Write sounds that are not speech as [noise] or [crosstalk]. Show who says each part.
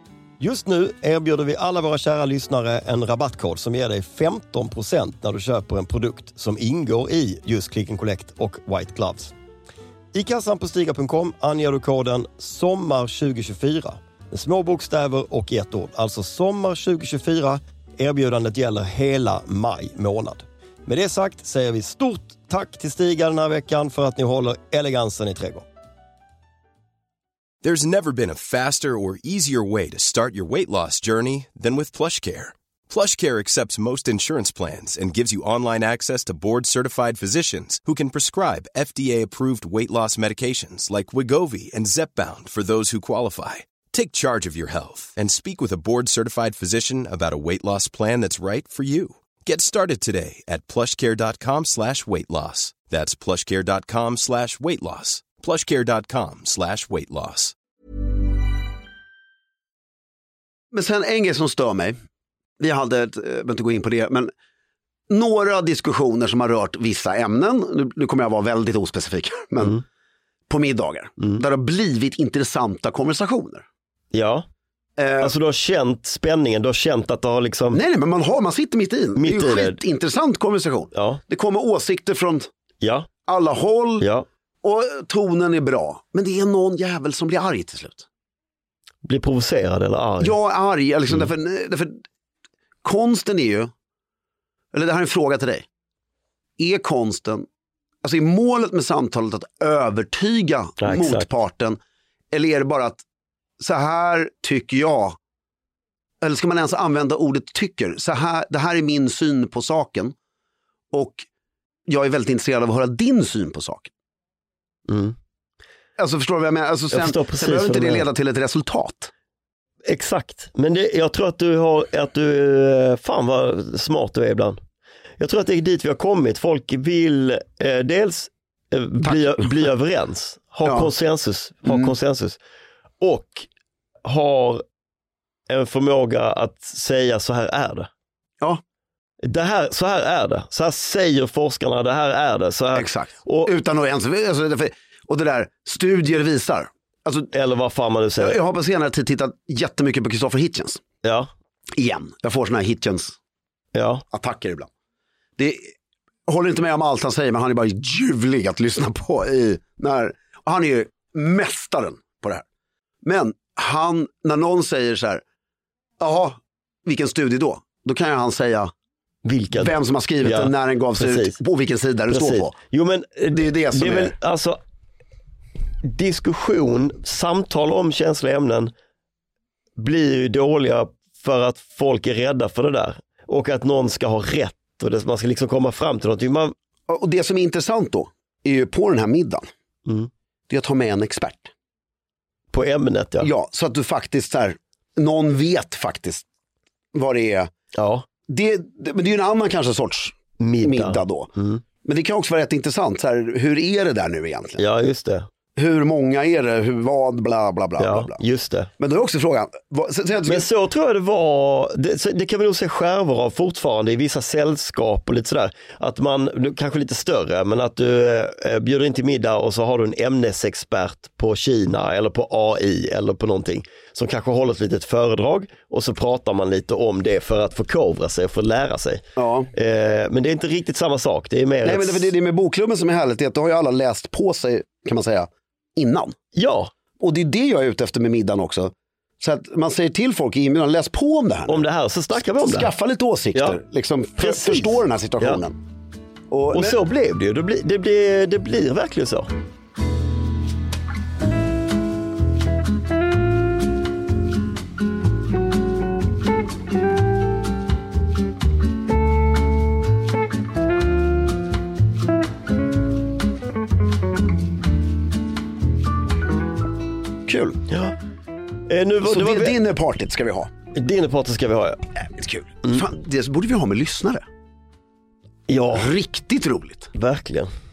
Speaker 1: Just nu erbjuder vi alla våra kära lyssnare en rabattkod som ger dig 15% när du köper en produkt som ingår i just Click and Collect och White Gloves. I kassan på stiga.com anger du koden SOMMAR2024 med små bokstäver och ett ord. Alltså SOMMAR2024. Erbjudandet gäller hela maj månad. Med det sagt säger vi stort tack till Stiga den här veckan för att ni håller elegansen i trädgården.
Speaker 2: There's never been a faster or easier way to start your weight loss journey than with PlushCare. PlushCare accepts most insurance plans and gives you online access to board-certified physicians who can prescribe FDA-approved weight loss medications like Wigovi and Zepbound for those who qualify. Take charge of your health and speak with a board-certified physician about a weight loss plan that's right for you. Get started today at plushcare.com slash weight loss. That's plushcare.com slash weight loss. plushcare.com slash weight loss.
Speaker 3: Men sen en grej som stör mig. Vi hade, ett, eh, jag behöver inte gå in på det, men några diskussioner som har rört vissa ämnen. Nu, nu kommer jag vara väldigt ospecifik, [laughs] men
Speaker 1: Mm.
Speaker 3: på middagar. Där det har blivit intressanta konversationer.
Speaker 1: Ja, Alltså,
Speaker 3: Eh,
Speaker 1: du har känt spänningen, du har känt att du har liksom...
Speaker 3: nej, nej, men man, har, man sitter mitt i den.
Speaker 1: Mitt
Speaker 3: det
Speaker 1: i
Speaker 3: är ju
Speaker 1: det.
Speaker 3: en skitintressant konversation.
Speaker 1: Ja,
Speaker 3: Det kommer åsikter från
Speaker 1: ja,
Speaker 3: alla håll
Speaker 1: ja.
Speaker 3: och tonen är bra. Men det är någon jävel som blir arg till slut.
Speaker 1: Blir provocerad eller arg.
Speaker 3: Jag är arg, jag
Speaker 1: Mm.
Speaker 3: liksom, därför, därför konsten är ju, eller det här är en fråga till dig. Är konsten, alltså är målet med samtalet att övertyga
Speaker 1: Ja, exakt.
Speaker 3: motparten? Eller är det bara att så här tycker jag, eller ska man ens använda ordet tycker? Så här, det här är min syn på saken och jag är väldigt intresserad av att höra din syn på saken.
Speaker 1: Mm.
Speaker 3: Alltså förstår du vad jag menar? Alltså, sen,
Speaker 1: förstår precis
Speaker 3: sen behöver
Speaker 1: vad
Speaker 3: inte
Speaker 1: du
Speaker 3: det
Speaker 1: menar.
Speaker 3: leda till ett resultat.
Speaker 1: Exakt, men det, jag tror att du har, att du, eh, fan vad smart du är ibland. Jag tror att det är dit vi har kommit, folk vill eh, dels eh, bli, bli överens, ha
Speaker 3: Ja. Mm.
Speaker 1: konsensus, ha konsensus och har en förmåga att säga så här är det.
Speaker 3: Ja,
Speaker 1: det här, så här är det, så här säger forskarna, det här är det. Så här,
Speaker 3: Exakt.
Speaker 1: Och,
Speaker 3: Utan att ens... Alltså, därför- och det där, studier visar. Alltså,
Speaker 1: eller vad fan man nu
Speaker 3: jag,
Speaker 1: säger.
Speaker 3: jag har på senare tid tittat jättemycket på Christopher Hitchens.
Speaker 1: Ja,
Speaker 3: Igen. Jag får såna här Hitchens-attacker
Speaker 1: ja,
Speaker 3: ibland. Det, jag håller inte med om allt han säger, men han är bara ljuvlig att lyssna på. I, när, och han är ju mästaren på det här. Men han, när någon säger så här, jaha, vilken studie då? Då kan ju han säga
Speaker 1: vilken.
Speaker 3: vem som har skrivit
Speaker 1: Ja,
Speaker 3: den, när den gavs
Speaker 1: precis.
Speaker 3: ut, på vilken sida den står
Speaker 1: Precis.
Speaker 3: på.
Speaker 1: Jo men
Speaker 3: Det är det som
Speaker 1: det är
Speaker 3: är-
Speaker 1: väl, alltså diskussion, samtal om känsliga ämnen blir ju dåliga för att folk är rädda för det där och att någon ska ha rätt och det, man ska liksom komma fram till någonting. Man,
Speaker 3: Och det som är intressant då, är ju på den här middagen,
Speaker 1: Mm.
Speaker 3: det är att ta med en expert.
Speaker 1: på ämnet ja.
Speaker 3: Ja, så att du faktiskt så här, någon vet faktiskt vad det är
Speaker 1: ja.
Speaker 3: det, det, men det är ju en annan kanske sorts
Speaker 1: Middag. Mm.
Speaker 3: middag, då. Men det kan också vara rätt intressant, så här, hur är det där nu egentligen?
Speaker 1: Ja, just det.
Speaker 3: Hur många är det, hur vad, bla bla bla. bla,
Speaker 1: Ja,
Speaker 3: bla.
Speaker 1: just det.
Speaker 3: Men då är också frågan, vad, så, så jag,
Speaker 1: Men så tror jag det var, det, så- det kan vi nog se skärvor av fortfarande i vissa sällskap och lite sådär. Att man, nu kanske lite större, men att du eh, bjuder in till middag och så har du en ämnesexpert på Kina eller på AI eller på någonting som kanske håller ett litet föredrag och så pratar man lite om det för att förkovra sig och för att lära sig.
Speaker 3: ja.
Speaker 1: Eh, men det är inte riktigt samma sak, det är mer
Speaker 3: Nej, men
Speaker 1: ett-
Speaker 3: det, det är det med bokklubben som är härligt, det är att då har ju alla läst på sig, kan man säga, innan.
Speaker 1: Ja,
Speaker 3: Och det är det jag är ute efter med middagen också. Så att man säger till folk i inbjudan, läs på om det här. nu.
Speaker 1: om det här så snackar vi om det. här.
Speaker 3: Skaffa lite åsikter,
Speaker 1: Ja.
Speaker 3: liksom, för,
Speaker 1: Precis.
Speaker 3: förstå den här situationen. Och,
Speaker 1: Och
Speaker 3: men,
Speaker 1: så blev det ju, det blir, det blir, det blir verkligen så.
Speaker 3: Kul.
Speaker 1: Ja. Eh, nu, var-
Speaker 3: Så
Speaker 1: det var,
Speaker 3: det, det är partyt ska vi ha. Mm.
Speaker 1: Dinnerparty ska vi ha ja.
Speaker 3: Jävligt kul. Fan, det borde vi ha med lyssnare.
Speaker 1: Ja,
Speaker 3: Riktigt roligt.
Speaker 1: verkligen.